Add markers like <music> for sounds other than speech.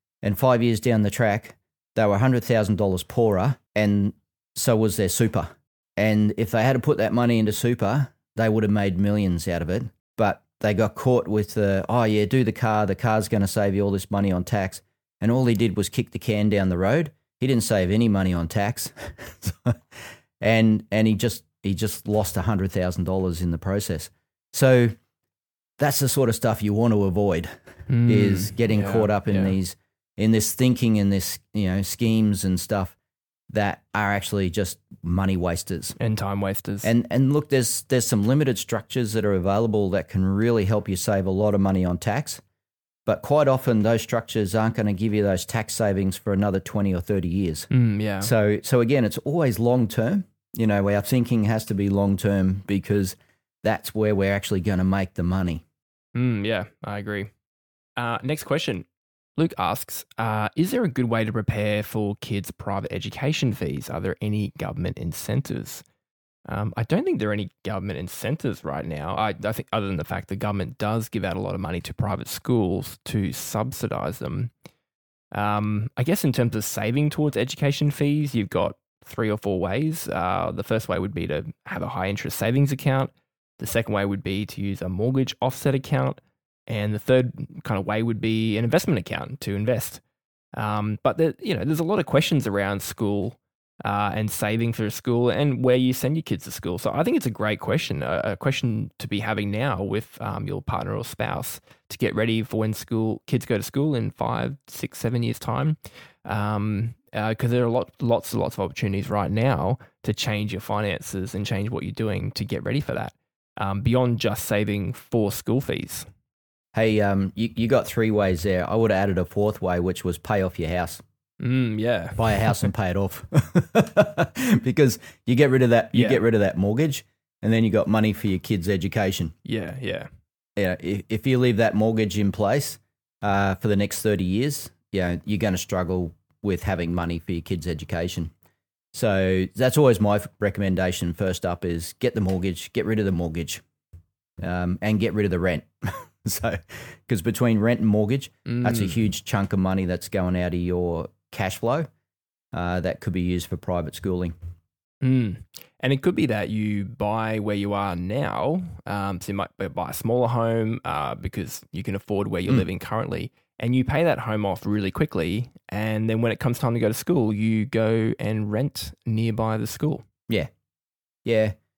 and five years down the track, they were hundred thousand dollars poorer, and so was their super. And if they had to put that money into super, they would have made millions out of it. But they got caught with the, oh yeah, do the car. The car's going to save you all this money on tax. And all he did was kick the can down the road. He didn't save any money on tax, <laughs> and and he just he just lost hundred thousand dollars in the process. So that's the sort of stuff you want to avoid Mm, is getting yeah, caught up in yeah. these in this thinking in this you know schemes and stuff that are actually just money wasters. and time wasters. And and look, there's there's some limited structures that are available that can really help you save a lot of money on tax. But quite often those structures aren't going to give you those tax savings for another 20 or 30 years. Mm, yeah. So so again, it's always long term. You know, our thinking has to be long term because that's where we're actually going to make the money. Mm, yeah, I agree. Uh, next question. Luke asks uh, Is there a good way to prepare for kids' private education fees? Are there any government incentives? Um, I don't think there are any government incentives right now. I, I think, other than the fact the government does give out a lot of money to private schools to subsidize them. Um, I guess in terms of saving towards education fees, you've got three or four ways. Uh, the first way would be to have a high interest savings account. The second way would be to use a mortgage offset account. And the third kind of way would be an investment account to invest. Um, but there, you know, there's a lot of questions around school uh, and saving for school and where you send your kids to school. So I think it's a great question, a, a question to be having now with um, your partner or spouse to get ready for when school kids go to school in five, six, seven years time. Um, because there are lot, lots and lots of opportunities right now to change your finances and change what you're doing to get ready for that. Um, beyond just saving for school fees. Hey, um, you, you got three ways there. I would have added a fourth way, which was pay off your house. Mm, yeah. Buy a house and pay it off. <laughs> because you get rid of that you Yeah. get rid of that mortgage and then you got money for your kids' education. Yeah, yeah. know, if, if you leave that mortgage in place uh, for the next 30 years, you know, you're going to struggle with having money for your kids' education. So that's always my recommendation. First up is get the mortgage, get rid of the mortgage, um, and get rid of the rent. <laughs> <laughs> so, because between rent and mortgage, mm. that's a mm. huge chunk of money that's going out of your cash flow uh, that could be used for private schooling. Mm. And it could be that you buy where you are now. Um, so you might buy a smaller home uh, because you can afford where you're mm. living currently. And you pay that home off really quickly. And then when it comes time to go to school, you go and rent nearby the school. Yeah. Yeah.